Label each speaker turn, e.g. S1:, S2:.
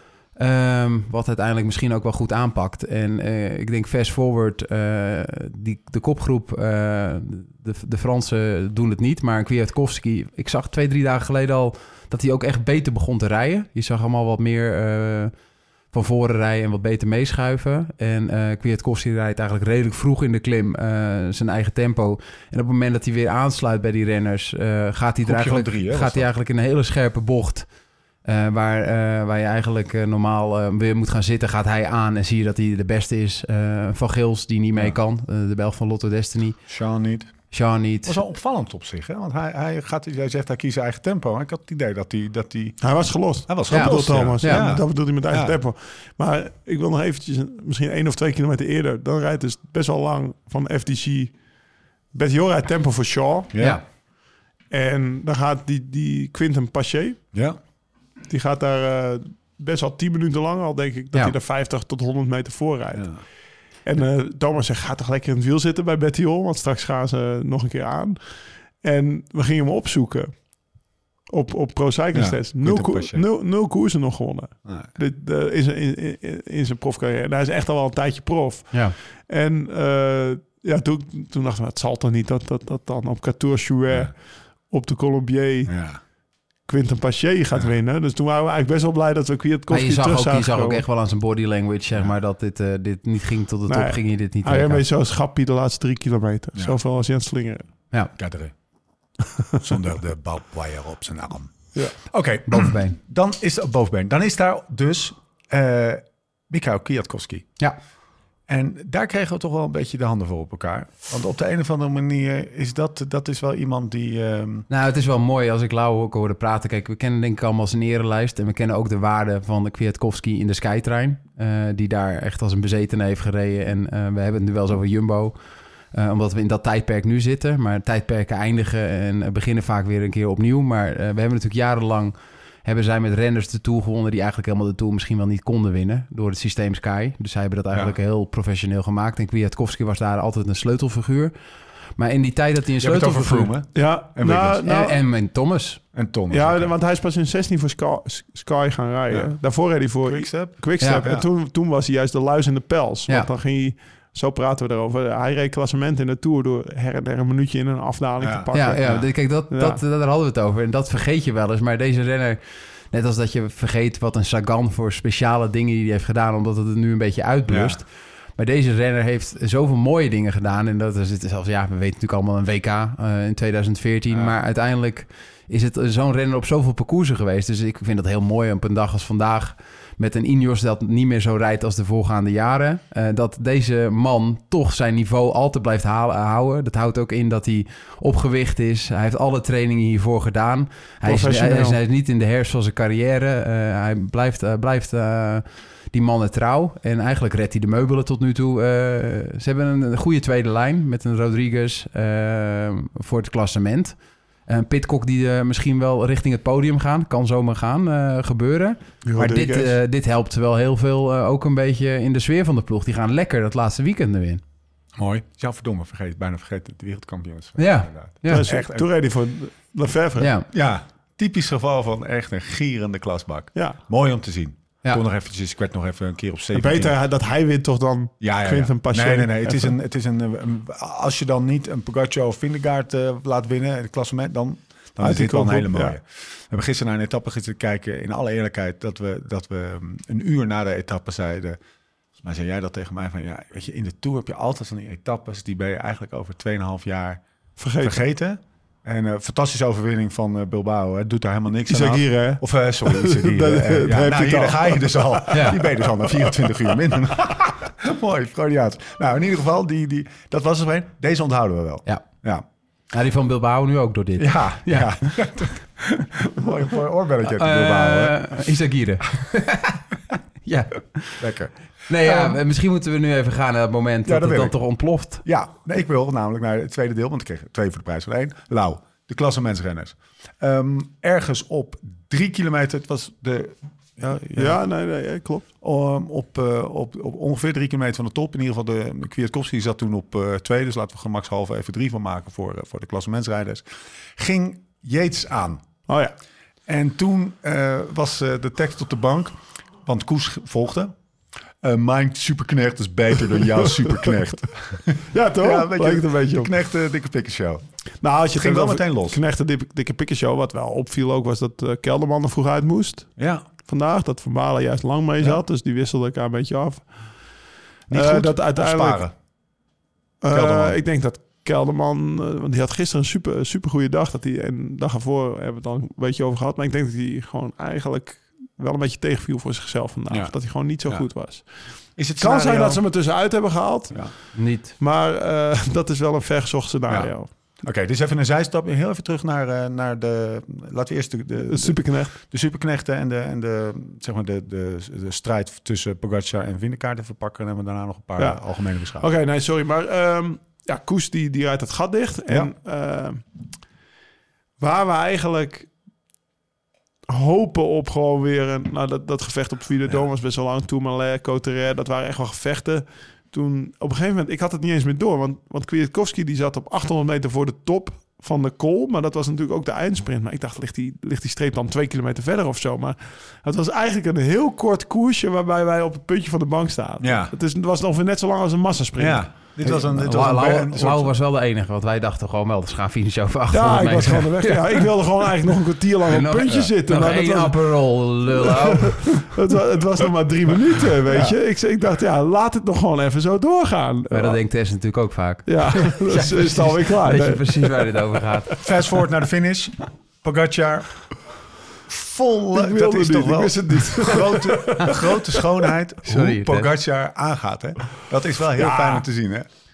S1: Ehm, wat uiteindelijk misschien ook wel goed aanpakt. En eh, ik denk fast forward, eh, die, de kopgroep, eh, de, de Fransen doen het niet. Maar Kwiatkowski, ik zag twee, drie dagen geleden al dat hij ook echt beter begon te rijden. Je zag allemaal wat meer eh, van voren rijden en wat beter meeschuiven. En eh Kwiatkowski rijdt eigenlijk redelijk vroeg in de klim eh, zijn eigen tempo. En op het moment dat hij weer aansluit bij die renners, eh, gaat hij er eigenlijk,
S2: drie, hè,
S1: gaat hij eigenlijk in een hele scherpe bocht. waar, waar je eigenlijk normaal weer moet gaan zitten, gaat hij aan en zie je dat hij de beste is. Van Gils, die niet mee
S2: Ja.
S1: kan. De Belg van Lotto Destiny.
S2: Sean niet.
S1: Sean niet.
S2: Het was wel opvallend op zich, hè? want hij, hij, gaat, hij zegt hij kiest zijn eigen tempo. Maar ik had het idee dat hij... Dat hij,
S3: Hij was gelost.
S2: hij was
S1: Ja,
S2: gelost,
S3: bedoelt Thomas.
S1: ja.
S3: Ja, dat bedoelt hij met eigen
S2: Ja.
S3: tempo. Maar ik wil nog eventjes, misschien één of twee kilometer eerder. Dan rijdt dus best wel lang van FDC. Bettiol rijdt tempo voor Shaw.
S2: Ja.
S1: ja.
S3: En dan gaat die, die Quinten Paché.
S2: ja.
S3: Die gaat daar eh, best wel 10 minuten lang al, denk ik, dat
S1: Ja.
S3: hij er 50 tot 100 meter voor rijdt. En eh, Thomas zegt, ga toch lekker in het wiel zitten bij Bettiol, want straks gaan ze nog een keer aan. En we gingen hem opzoeken op, op Pro Cycling
S2: Ja,
S3: Stats. Nul,
S2: Paché.
S3: nul, nul koersen nog gewonnen.
S2: Nee.
S3: Dit, eh, in, zijn, in, in, zijn profcarrière. En hij is echt al wel een tijdje prof.
S1: ja.
S3: En eh, ja, toen, toen dachten we, het zal toch niet dat dat, dat dan op 14 Chouet
S2: Ja.
S3: op de Colombier
S2: Ja.
S3: Quinten Paché gaat winnen. Dus toen waren we eigenlijk best wel blij dat we Kwiatkowski
S1: je zag,
S3: terug
S1: ook, je
S3: zagen
S1: zag ook echt wel aan zijn body language, zeg maar, dat dit, eh, dit niet ging tot de top,
S3: Nee.
S1: ging je dit niet
S3: Hij heeft zo schappie de laatste drie kilometer.
S2: Ja.
S3: Zoveel als het slingeren.
S2: Kadere. Zonder de barbwire op zijn arm.
S3: Ja.
S2: Oké,
S1: Bovenbeen.
S2: dan is het bovenbeen. Dan is daar dus eh Mikhail Kwiatkowski.
S1: Ja.
S2: En daar kregen we toch wel een beetje de handen voor op elkaar. Want op de een of andere manier is dat, dat is wel iemand die... ehm,
S1: Nou, het is wel mooi als ik Lau ook hoorde praten. Kijk, we kennen denk ik allemaal zijn erenlijst. En we kennen ook de waarde van Kwiatkowski in de Skytrain. eh, die daar echt als een bezetene heeft gereden. En eh, we hebben het nu wel eens over Jumbo. eh, omdat we in dat tijdperk nu zitten. Maar tijdperken eindigen en beginnen vaak weer een keer opnieuw. Maar we hebben natuurlijk jarenlang... hebben zij met renners de Tour gewonnen... die eigenlijk helemaal de Tour misschien wel niet konden winnen... door het systeem Sky. Dus zij hebben dat eigenlijk heel professioneel gemaakt. En Kwiatkowski was daar altijd een sleutelfiguur. Maar in die tijd dat hij een sleutelfiguur...
S3: Ja,
S2: En
S3: nou, nou,
S1: en, en, en Thomas.
S2: En Thomas.
S3: ja, want hij is pas in 16 voor Sky, Sky gaan rijden.
S2: Ja.
S3: Daarvoor reed hij voor
S2: Quickstep.
S3: Quickstep.
S2: Ja, ja.
S3: En toen, toen was hij juist de luis in de pels.
S1: Ja.
S3: Want dan ging hij... Zo praten we erover. Hij reed klassement in de Tour door her en der een minuutje in een afdaling
S2: Ja.
S3: te pakken.
S1: Ja, ja,
S2: ja.
S1: kijk, dat,
S3: Ja.
S1: Dat, daar hadden we het over. En dat vergeet je wel eens. Maar deze renner, net als dat je vergeet wat een Sagan voor speciale dingen die hij heeft gedaan, omdat het er nu een beetje uitblust. Maar deze renner heeft zoveel mooie dingen gedaan. En dat is het zelfs, ja, we weten natuurlijk allemaal een WK eh, in 2014.
S2: Ja.
S1: Maar uiteindelijk is het zo'n renner op zoveel parcoursen geweest. Dus ik vind dat heel mooi op een dag als vandaag. Met een Ineos dat niet meer zo rijdt als de voorgaande jaren. eh, dat deze man toch zijn niveau altijd blijft halen, houden. Dat houdt ook in dat hij op gewicht is. Hij heeft alle trainingen hiervoor gedaan. Hij is, hij, is, hij is niet in de herfst van zijn carrière. Eh, hij blijft, eh, blijft eh, die mannen trouw. En eigenlijk redt hij de meubelen tot nu toe. Eh, ze hebben een, een goede tweede lijn met een Rodriguez eh, voor het klassement. Een Pitcock die eh, misschien wel richting het podium gaan. Kan zomaar gaan eh, gebeuren. Maar dit, eh, dit helpt wel heel veel eh, ook een beetje in de sfeer van de ploeg. Die gaan lekker dat laatste weekend nu in.
S2: Mooi. Ja, verdomme, vergeet, bijna vergeten. De wereldkampioens.
S1: Ja.
S2: Inderdaad.
S1: Ja,
S3: Dus
S2: echt-
S3: toen reed hij voor Lefebvre.
S1: ja.
S2: Ja, typisch geval van echt een gierende klasbak.
S3: ja.
S2: Mooi om te zien.
S1: Ja.
S2: Kon nog eventjes, ik werd nog even een keer op
S3: En
S2: 17.
S3: Beter dat hij wint toch dan
S2: Ja, ja,
S3: Quinten
S2: ja.
S3: Paché.
S2: Nee, nee, nee. Het is een, het is een, eh, een- als je dan niet een Pogacar of Vingegaard eh, laat winnen in het klassement, dan, dan
S3: Uit
S2: is dit wel een hele mooie.
S3: ja.
S2: We hebben gisteren naar een etappe zitten kijken. In alle eerlijkheid, dat we, dat we um, een uur na de etappe zeiden. Maar zei jij dat tegen mij van ja, weet je, in de tour heb je altijd van die etappes die ben je eigenlijk over 2,5 jaar
S3: vergeten.
S2: vergeten. En een fantastische overwinning van eh, Bilbao. Het doet daar helemaal niks aan.
S3: Isagire, hè?
S2: Of eh, sorry, Eh,
S3: daar
S2: ja, nou, hier ga je dus al.
S1: Ja.
S2: Die ben je dus al na 24 uur minder. Mooi, Freudiaans. Nou, in ieder geval, die, die, dat was er een. Deze onthouden we wel.
S1: Ja.
S2: Ja,
S1: Nou, die van Bilbao nu ook door dit.
S2: ja, ja. mooi, mooi oorbelletje uit Bilbao. hè.
S1: Eh, Isagire. ja.
S2: Lekker.
S1: Nee, ja, misschien moeten we nu even gaan naar het moment
S2: Ja,
S1: dat
S2: dat
S1: het dan
S2: ik.
S1: toch ontploft.
S2: Ja, nee, ik wil namelijk naar het tweede deel, want ik kreeg twee voor de prijs van één. Lau, de klassementsrenners. Ehm ergens op drie kilometer, het was de... Ja, ja,
S3: Ja, nee, nee, klopt.
S2: Um, op, eh, op, op ongeveer drie kilometer van de top. In ieder geval, de, de Kwiatkowski zat toen op eh twee. Dus laten we gemakshalve even drie van maken voor, eh, voor de klassementsrijders. Ging Yates aan.
S3: Oh ja.
S2: En toen eh, was eh, de tekst op de bank, want Koes volgde. Eh, mijn superknecht is beter dan jouw superknecht.
S3: Ja, toch?
S2: ja, weet je,
S3: een beetje op.
S2: knecht, dikke pikkenshow.
S3: Nou, als je
S2: Het ging wel meteen los.
S3: Knechten dikke, dikke pikkenshow, wat wel opviel ook, was dat eh, Kelderman er vroeg uit moest
S2: Ja,
S3: vandaag. Dat Van Balen juist lang mee zat, dus die wisselde elkaar een beetje af.
S2: niet
S3: Eh,
S2: goed
S3: dat uiteindelijk-
S2: sparen.
S3: Ik denk dat Kelderman, want die had gisteren een super, super goede dag. Dat hij, en de dag ervoor hebben we het al een beetje over gehad. Maar ik denk dat hij gewoon eigenlijk wel een beetje tegenviel voor zichzelf vandaag.
S2: Ja.
S3: Dat hij gewoon niet zo
S2: Ja.
S3: goed was.
S2: Is het
S3: kan zijn dat ze er tussenuit hebben gehaald.
S2: Ja.
S1: Niet.
S3: Maar eh, dat is wel een vergezocht scenario.
S2: Oké, dus even een zijstap. Heel even terug naar, eh, naar de... Laten we eerst de, de,
S3: De superknecht.
S2: de superknechten en de, en de, zeg maar de, de, de strijd tussen Pogacar en Vingegaard even pakken. En hebben we daarna nog een paar algemene beschouwingen.
S3: Oké, nee, sorry. Maar ehm, ja, Koes die, die rijdt het gat dicht. En ehm, waar we eigenlijk hopen op gewoon weer een... Nou, dat, dat gevecht op Ville Dome was best wel lang. Tourmalet, Coteret, dat waren echt wel gevechten. Toen, op een gegeven moment, ik had het niet eens meer door. Want, want Kwiatkowski die zat op 800 meter voor de top van de kool. Maar dat was natuurlijk ook de eindsprint. Maar ik dacht, ligt die, ligt die streep dan twee kilometer verder of zo? Maar het was eigenlijk een heel kort koersje... waarbij wij op het puntje van de bank staan.
S2: Ja.
S3: Het, is, het was ongeveer net zo lang als een massasprint.
S2: Ja, dit was een... Dit was
S1: Lau,
S2: een,
S1: Lau-
S2: een soort-
S1: Lau was wel de enige, want wij dachten gewoon wel, dat gaan finishen over 800
S3: Ja, ik was gewoon de weg. Ja, ik wilde gewoon eigenlijk nog een kwartier lang op
S1: En
S3: een puntje
S1: ja,
S3: zitten.
S1: Nog
S3: maar dat
S1: één
S3: was,
S1: Aperol,
S3: het, was, het was nog maar drie minuten, weet je. Ik, ik dacht, ja, laat het nog gewoon even zo doorgaan.
S1: Maar dat denkt Tess natuurlijk ook vaak.
S3: Ja, dus is het alweer klaar.
S1: Weet je precies waar dit over gaat.
S2: Fast forward naar de finish. Pogacar vol...
S3: Ik wilde
S2: dat is
S3: niet,
S2: toch wel
S3: wist het niet.
S2: grote, grote schoonheid
S1: Sorry,
S2: hoe. Pogacar aangaat. Hè? Dat is wel heel
S3: Ja.
S2: fijn om te zien. Hè?